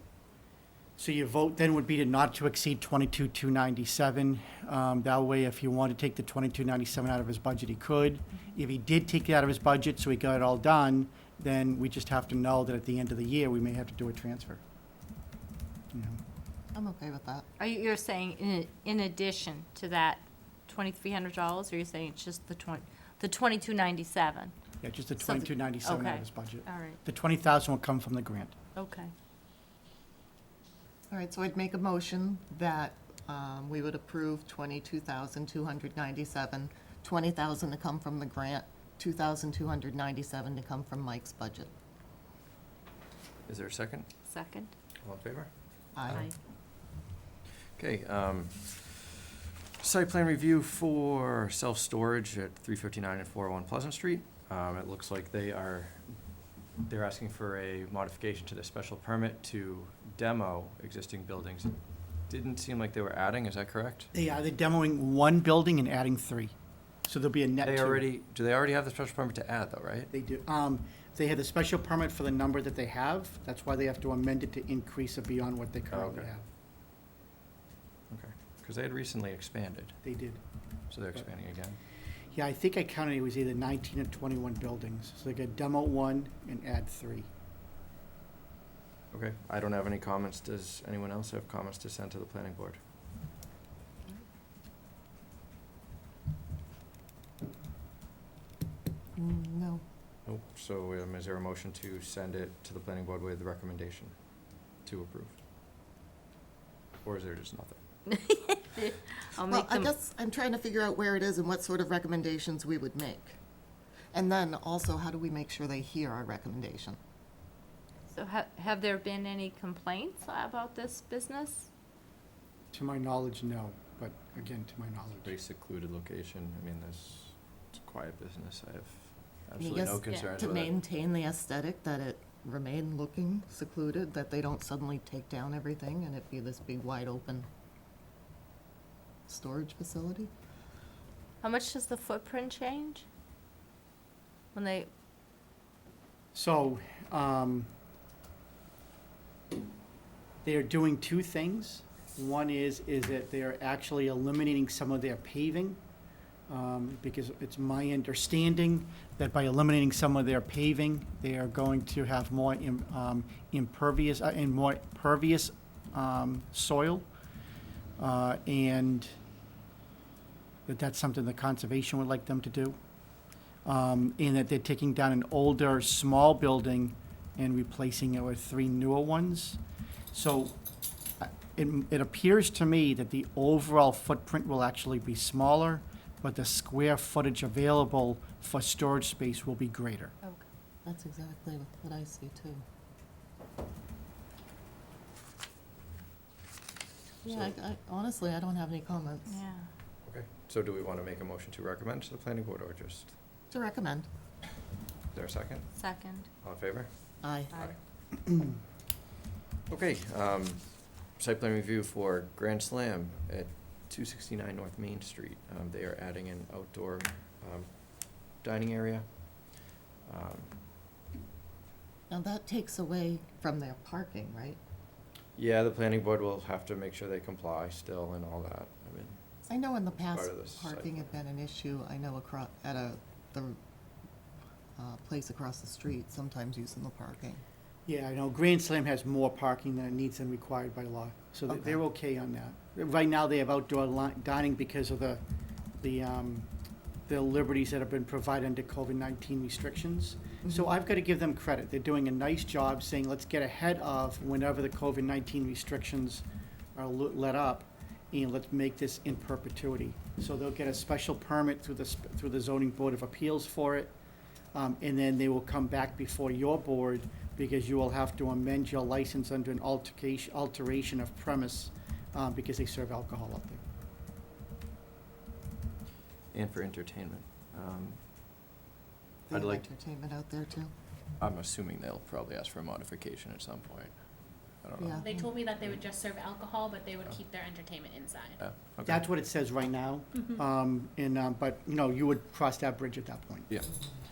So your vote then would be to not to exceed twenty-two, two ninety-seven. Um, that way, if you wanted to take the twenty-two ninety-seven out of his budget, he could. If he did take it out of his budget, so he got it all done, then we just have to know that at the end of the year, we may have to do a transfer. You know, I'm okay with that. Are you, you're saying in, in addition to that twenty-three hundred dollars, or you're saying it's just the twenty, the twenty-two ninety-seven? Yeah, just the So the- twenty-two ninety-seven out okay. of his budget. All right, The twenty thousand will come from the grant. okay. All right, so I'd make a motion that um, we would approve twenty-two thousand, two hundred ninety-seven, twenty thousand to come from the grant, two thousand, two hundred ninety-seven to come from Mike's budget. Is there a second? Second? All in favor? Aye. Okay. um, Site plan review for self-storage at 359 and 401 Pleasant Street. Um, It looks like they are, they're asking for a modification to the special permit to demo existing buildings. Didn't seem like they were adding, is that correct? They are, they're demoing one building and adding three. So there'll be a net two. They already, do they already have the special permit to add, though, right? They do. Um, they had the special permit for the number that they have. That's why they have to amend it to increase it beyond what they currently okay. have. Okay, because they had recently expanded, They did. so they're expanding again. Yeah, I think I counted, it was either nineteen or twenty-one buildings. So they could demo one and add three. Okay, I don't have any comments. Does anyone else have comments to send to the planning board? Mm, No, Nope, so um, is there a motion to send it to the planning board with the recommendation to approve? Or is there just nothing? I'll well, make I them, guess I'm trying to figure out where it is and what sort of recommendations we would make. And then also, how do we make sure they hear our recommendation? so have, have there been any complaints about this business? To my knowledge, no, but again, to my knowledge. Pretty secluded location, I mean, there's, it's a quiet business, I have absolutely Yes, no yeah, concerns To with it. maintain the aesthetic, that it remain looking secluded, that they don't suddenly take down everything and it be this big wide open storage facility? How much does the footprint change? When they, So, um, they are doing two things. One is, is that they are actually eliminating some of their paving, um, because it's my understanding that by eliminating some of their paving, they are going to have more im- um, impervious, uh, and more pervious um, soil. Uh, And that that's something the conservation would like them to do um, in that they're taking down an older, small building and replacing it with three newer ones. So I- it, it appears to me that the overall footprint will actually be smaller, but the square footage available for storage space will be greater. okay. That's exactly what I see too. Yeah, I, I- honestly, I don't have any comments yeah. Okay, so do we want to make a motion to recommend to the planning board or just, is to recommend. there a second? Second? All in favor? Aye. Okay, um, site plan review for Grand Slam at two sixty-nine North Main Street. Um, they are adding an outdoor, um, dining area. Um, Now that takes away from their parking, right? Yeah, the planning board will have to make sure they comply still and all that, I mean, 'Cause I know in the past, Part of the site parking had been an issue. I know across, at a, the, uh, place across the street, sometimes using the parking. Yeah, I know Grand Slam has more parking than it needs and required by law, so they- they're okay on that. Right now, they have outdoor li- dining because of the, the, um, the liberties that have been provided under COVID-19 restrictions. So Mm-hmm. I've got to give them credit. They're doing a nice job saying, let's get ahead of whenever the COVID-19 restrictions are lo- let up, and let's make this in perpetuity. So they'll get a special permit through the, sp- through the zoning board of appeals for it, um, and then they will come back before your board, because you will have to amend your license under an altercation, alteration of premise, um, because they serve alcohol up there. and for entertainment. Um, They I'd have like, entertainment out there too. I'm assuming they'll probably ask for a modification at some point, I don't know. Yeah. They told me that they would just serve alcohol, but they would keep their entertainment inside. Yeah, okay. That's what it says right now, um, and, um, but, you know, you would cross that bridge at that point. Yeah,